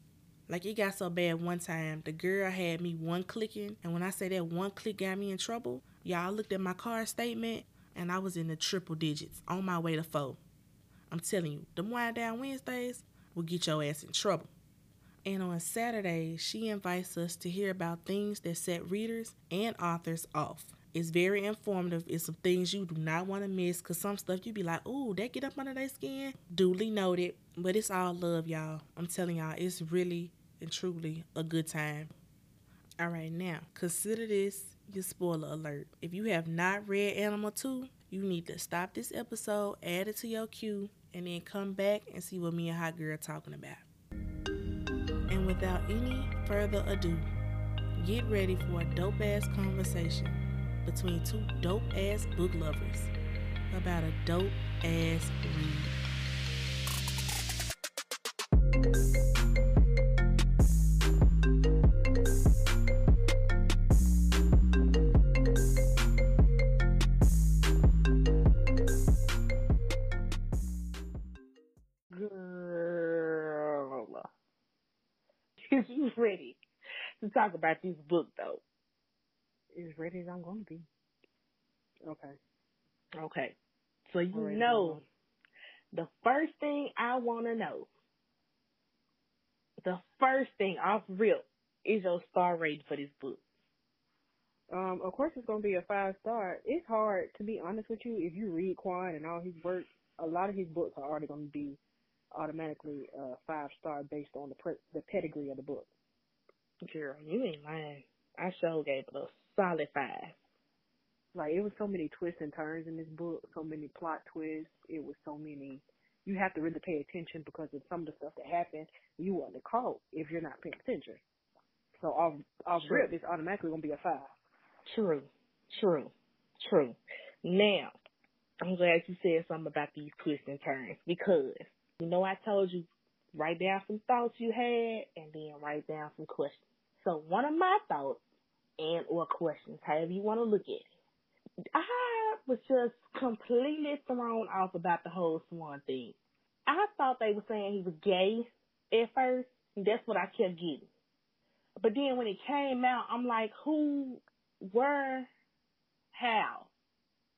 Like it got so bad one time, the girl had me one clicking, and when I say that one click got me in trouble, y'all looked at my card statement and I was in the triple digits on my way to four. I'm telling you, the wind down Wednesdays will get your ass in trouble. And on Saturday, she invites us to hear about things that set readers and authors off. It's very informative. It's some things you do not want to miss because some stuff you be like, ooh, that get up under their skin. Duly noted. But it's all love, y'all. I'm telling y'all, it's really and truly a good time. All right, now consider this your spoiler alert. If you have not read Animal 2, you need to stop this episode, add it to your queue, and then come back and see what me and Hot Girl talking about. And without any further ado, get ready for a dope ass conversation between two dope ass book lovers about a dope ass read. Ready to talk about this book though? As ready as I'm going to be. Okay. Okay. So you Alright, know the first thing I wanna know. The first thing off real is your star rating for this book. Um, of course it's gonna be a five star. It's hard to be honest with you. If you read K'Wan and all his work, a lot of his books are already gonna be automatically uh five star based on the pre- the pedigree of the book. Girl, you ain't lying. I sure gave it a solid five. Like it was so many twists and turns in this book, so many plot twists. It was so many. You have to really pay attention because of some of the stuff that happened. You wasn't caught if you're not paying attention. So off off Sure. rip, it's automatically gonna be a five. True. True. True. Now, I'm glad you said something about these twists and turns because you know I told you write down some thoughts you had and then write down some questions. So one of my thoughts and or questions, however you want to look at it, I was just completely thrown off about the whole Swan thing. I thought they were saying he was gay at first. That's what I kept getting. But then when it came out, I'm like, who, where, how?